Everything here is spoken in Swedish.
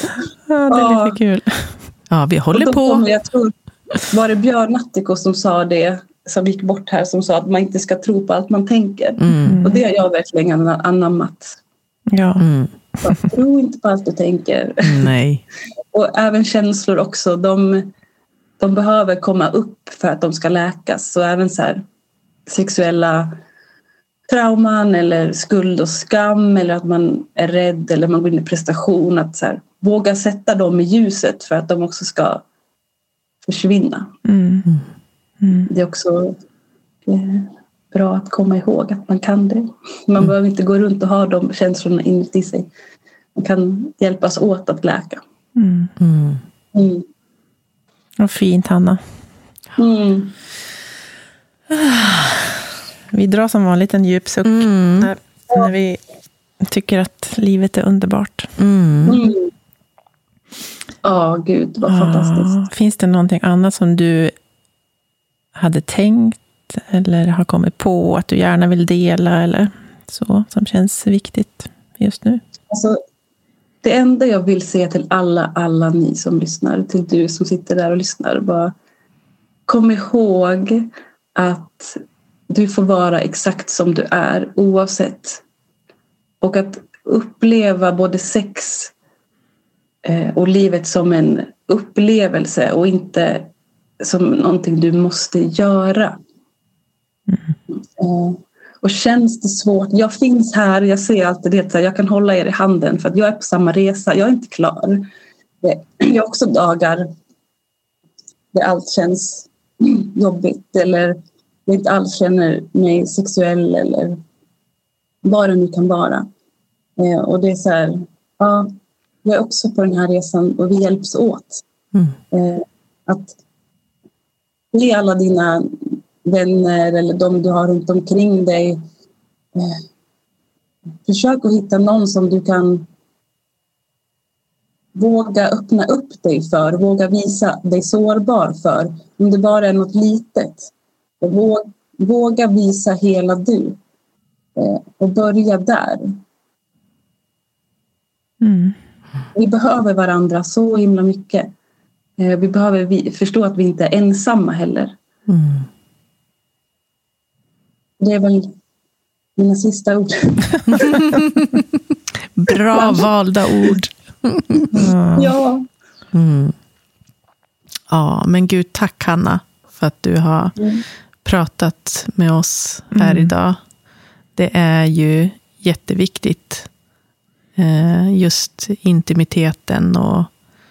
Ja, det är lite kul. Ja, vi håller på. jag tror, var det Björn Nattiko som sa det, som gick bort här, som sa att man inte ska tro på allt man tänker. Mm. Och det har jag verkligen anammat. Ja. Mm. Tro inte på allt du tänker. Nej. Och även känslor också. De, de behöver komma upp för att de ska läkas. Så även så här, sexuella trauman eller skuld och skam eller att man är rädd eller man går in i prestation. Att så här, våga sätta dem i ljuset för att de också ska försvinna. Mm. Mm. Det är också eh, bra att komma ihåg att man kan det. Man Mm. behöver inte gå runt och ha de känslorna inuti sig. Man kan hjälpas åt att läka. Mm. Mm. Mm. Vad fint, Hanna. Mm. Vi drar som vanligt en djup suck Mm. när, när vi tycker att livet är underbart. Mm. Mm. Ja, gud vad fantastiskt. Ah, finns det någonting annat som du hade tänkt eller har kommit på att du gärna vill dela eller så, som känns viktigt just nu? Alltså, det enda jag vill säga till alla, alla ni som lyssnar, till du som sitter där och lyssnar, bara kom ihåg att du får vara exakt som du är oavsett. Och att uppleva både sex eh, och livet som en upplevelse och inte som någonting du måste göra. Eh, Och känns det svårt, jag finns här, jag ser alltid det, jag kan hålla er i handen för att jag är på samma resa, jag är inte klar. Det- Jag har också dagar där allt känns jobbigt eller jag inte alls känner mig sexuell eller vad det nu kan vara. Eh, Och det är så här, ja, jag är också på den här resan och vi hjälps åt. Mm. Eh, Att ge alla dina vänner eller de du har runt omkring dig. Eh, försök att hitta någon som du kan våga öppna upp dig för, våga visa dig sårbar för. Om det bara är något litet. Våga, visa hela du. Eh, och börja där. Mm. Vi behöver varandra så himla mycket. Eh, Vi behöver förstå att vi inte är ensamma heller. Mm. Det är väl mina sista ord. Bra valda ord. Ja. Ja. Mm. Ja, men gud, tack Hanna för att du har Mm. pratat med oss här Mm. idag. Det är ju jätteviktigt. Eh, Just intimiteten och